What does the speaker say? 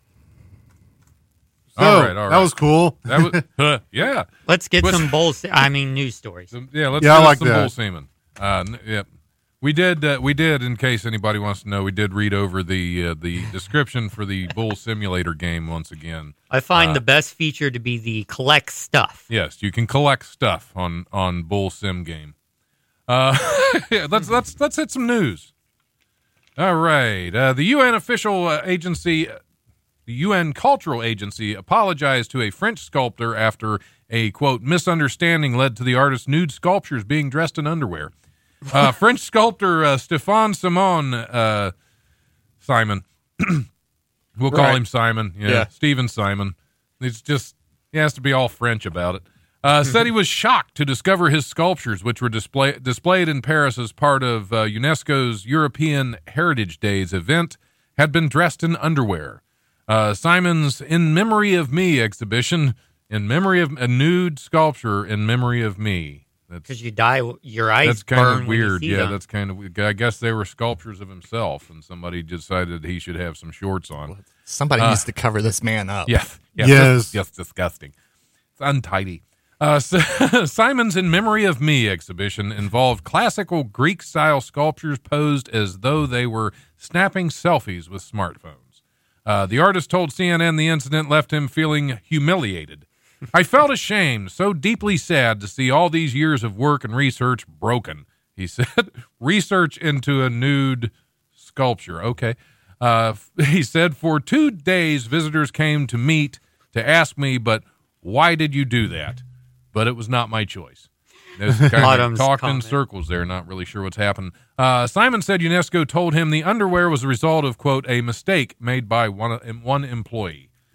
so all right, all that right. was cool. That was huh, yeah, Let's get What's- some bold. I mean, news stories. Some- yeah. Let's Yeah, I get us like some that. bull semen. Uh, n- yep. We did. Uh, we did. In case anybody wants to know, we did read over the uh, the description for the bull simulator game once again. I find the best feature to be the collect stuff. Yes, you can collect stuff on on Bull Sim game. Uh, yeah, let's let's let's hit some news. All right, uh, the UN official uh, agency, the UN Cultural Agency, apologized to a French sculptor after a quote misunderstanding led to the artist's nude sculptures being dressed in underwear. Uh, French sculptor uh, Stéphane Simon uh, Simon, we'll call Right. him Simon. Yeah, Yeah. Stephen Simon. It's just he has to be all French about it. Uh, Mm-hmm. said he was shocked to discover his sculptures, which were display, displayed in Paris as part of uh, UNESCO's European Heritage Days event, had been dressed in underwear. Uh, Simon's "In Memory of Me" exhibition, in memory of a nude sculpture, in memory of me. That's Because you die, your eyes that's burn. kind of when you weird. see Yeah, them. that's kind of weird. I guess they were sculptures of himself, and somebody decided he should have some shorts on. Somebody Uh. needs to cover this man up. Yes, yes, Yes. yes, disgusting. It's untidy. Uh, so- Simon's "In Memory of Me" exhibition involved classical Greek-style sculptures posed as though they were snapping selfies with smartphones. Uh, the artist told CNN the incident left him feeling humiliated. I felt ashamed, so deeply sad to see all these years of work and research broken. He said, "Research into a nude." sculpture. Okay. Uh, he said, for two days, visitors came to meet to ask me, but why did you do that? But it was not my choice. There's kind of Autumn's talked comment. in circles there, not really sure what's happened. Uh, Simon said UNESCO told him the underwear was the result of, quote, a mistake made by one, one employee